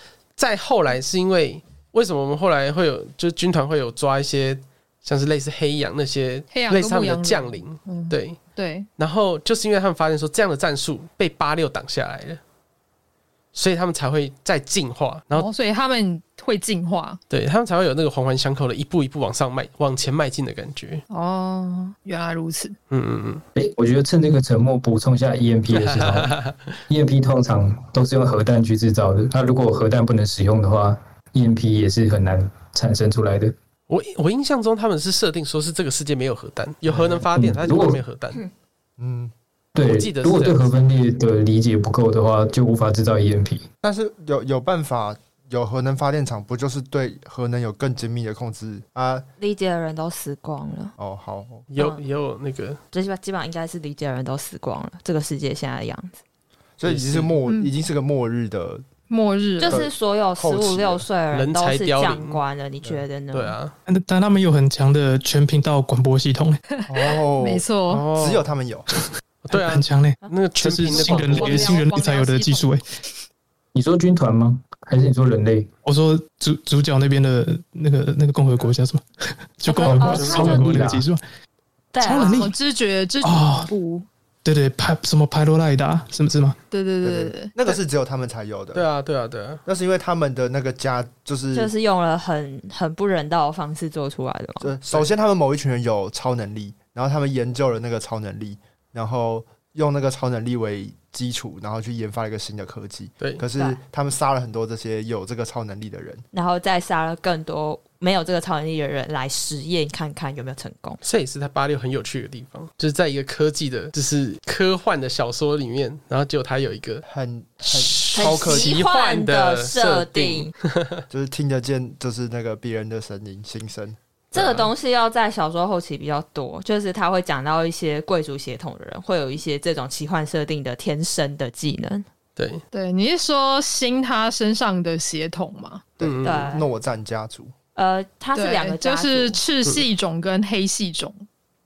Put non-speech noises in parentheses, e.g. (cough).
在后来是因为为什么我们后来会有就是军团会有抓一些像是类似黑羊那些黑羊类跟似他牧们的羊将人领，嗯，对，对，然后就是因为他们发现说这样的战术被八六挡下来了，所以他们才会再进化，然后、哦，所以他们会进化。对他们才会有那个环环相扣的一步一步往上迈往前迈进的感觉。哦，原来如此。嗯嗯哎、我觉得趁这个沉默补充一下 EMP 的事情好 (laughs) 了。EMP 通常都是用核弹去制造的，那如果核弹不能使用的话，EMP 也是很难产生出来的。我我印象中他们是设定说是这个世界没有核弹，有核能发电，嗯但是没有核弹。嗯，对我记得，是如果这对样子核分裂的理解不够的话，就无法制造 E EMP。但是有有办法，有核能发电厂，不就是对核能有更精密的控制啊？理解的人都死光了，哦，好，有嗯有那个最起码基本上应该是理解的人都死光了。这个世界现在的样子，所以已经是末，嗯已经是个末日的末日了就是所有十后期的五六岁的人人都才是凋零长官了，你觉得嗯呢？对，啊，但但他们有很强的全频道广播系统， (laughs) 哦，没错，哦只有他们有，对啊很，强嘞，那个这全是屏的新广人播类新人类才有的技术哎。你说军团吗？还是你说人 (laughs) 类？我说主主角那边的那个那个共和国叫什么？ (laughs) 就共和国哦共和国那个技术，对超啊能我力知觉知觉哦不，对对，派什么派罗赖达是不是吗？。对对对对对对，那个是只有他们才有的。对，啊，对啊，对啊，那是因为他们的那个家就是就是用了很很不人道的方式做出来的嘛。对，呃首先他们某一群人有超能力，然后他们研究了那个超能力，然后用那个超能力为基础，然后去研发了一个新的科技。对可是对他们杀了很多这些有这个超能力的人，然后再杀了更多没有这个超能力的人来实验看看有没有成功。这也是他八六很有趣的地方，就是在一个科技的，就是科幻的小说里面，然后结果他有一个很很超科奇奇幻幻的设定，，就是听得见，就是那个别人的声音心声。这个东西要在小说后期比较多，就是他会讲到一些贵族血统的人会有一些这种奇幻设定的天生的技能。对，对，你是说新他身上的血统吗？对啊嗯对，诺赞家族，呃，他是对两个家就族是赤系种跟黑系种